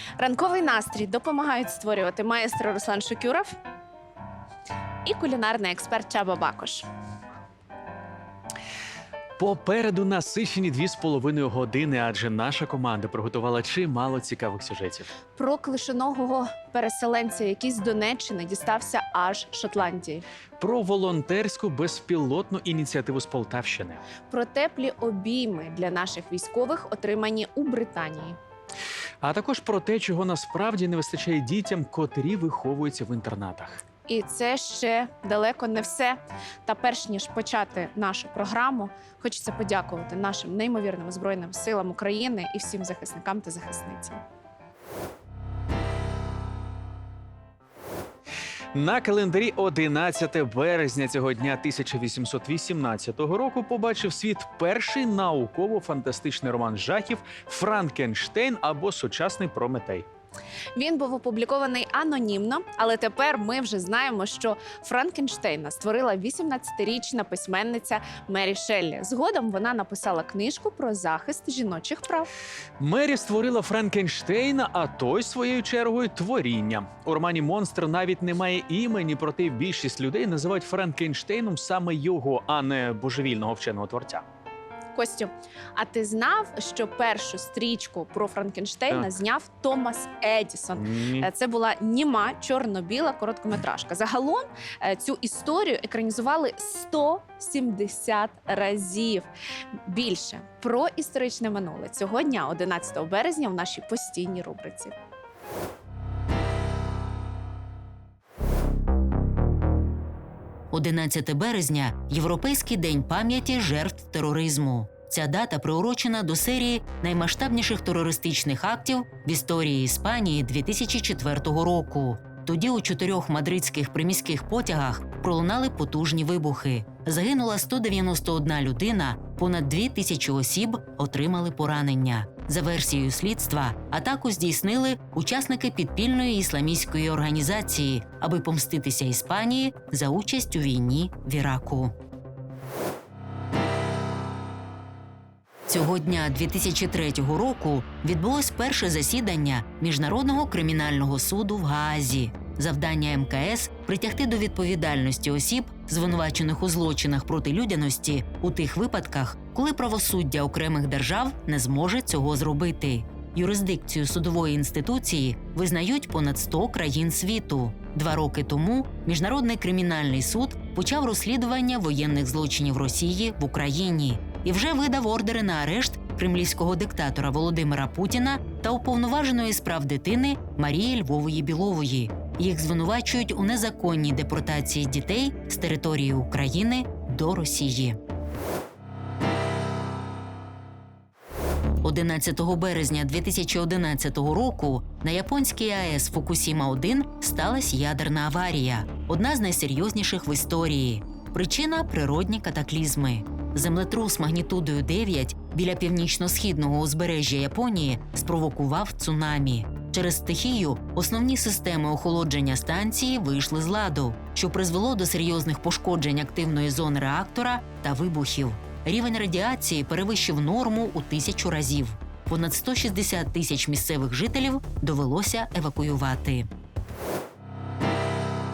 Ранковий настрій допомагають створювати маестро Руслан Шукюров і кулінарний експерт Чаба Бакош. Попереду насичені дві з половиною години, адже наша команда приготувала чимало цікавих сюжетів. Про клишоногого переселенця, який з Донеччини дістався аж Шотландії. Про волонтерську безпілотну ініціативу з Полтавщини. Про теплі обійми для наших військових, отримані у Британії. А також про те, чого насправді не вистачає дітям, котрі виховуються в інтернатах. І це ще далеко не все. Та перш ніж почати нашу програму, хочеться подякувати нашим неймовірним збройним силам України і всім захисникам та захисницям. На календарі 11 березня цього дня 1818 року побачив світ перший науково-фантастичний роман жахів Франкенштейн або сучасний Прометей. Він був опублікований анонімно, але тепер ми вже знаємо, що Франкенштейна створила 18-річна письменниця Мері Шеллі. Згодом вона написала книжку про захист жіночих прав. Мері створила Франкенштейна, а той своєю чергою творіння. У романі Монстр навіть немає імені, проте більшість людей називають Франкенштейном саме його, а не божевільного вченого творця. Костю, а ти знав, що першу стрічку про Франкенштейна Так. зняв Томас Едісон? Ні. Е, Це була німа чорно-біла короткометражка. Загалом е, цю історію екранізували 170 разів. Більше про історичне минуле цього дня, 11 березня, в нашій постійній рубриці. – 11 березня Європейський день пам'яті жертв тероризму. Ця дата приурочена до серії наймасштабніших терористичних актів в історії Іспанії 2004 року. Тоді у чотирьох мадридських приміських потягах пролунали потужні вибухи. Загинула 191 людина, понад 2 тисячі осіб отримали поранення. За версією слідства, атаку здійснили учасники підпільної ісламістської організації, аби помститися Іспанії за участь у війні в Іраку. Цього дня 2003 року відбулось перше засідання Міжнародного кримінального суду в Гаазі. Завдання МКС притягти до відповідальності осіб, звинувачених у злочинах проти людяності, у тих випадках, коли правосуддя окремих держав не зможе цього зробити. Юрисдикцію судової інституції визнають понад 100 країн світу. Два роки тому Міжнародний кримінальний суд почав розслідування воєнних злочинів Росії в Україні і вже видав ордери на арешт кремлівського диктатора Володимира Путіна та уповноваженої з прав дитини Марії Львової Білової. Їх звинувачують у незаконній депортації дітей з території України до Росії. 11 березня 2011 року на японській АЕС Фукусіма 1 сталася ядерна аварія, одна з найсерйозніших в історії. Причина природні катаклізми. Землетрус магнітудою 9 біля північно-східного узбережжя Японії спровокував цунамі. Через стихію основні системи охолодження станції вийшли з ладу, що призвело до серйозних пошкоджень активної зони реактора та вибухів. Рівень радіації перевищив норму у тисячу разів. Понад 160 тисяч місцевих жителів довелося евакуювати.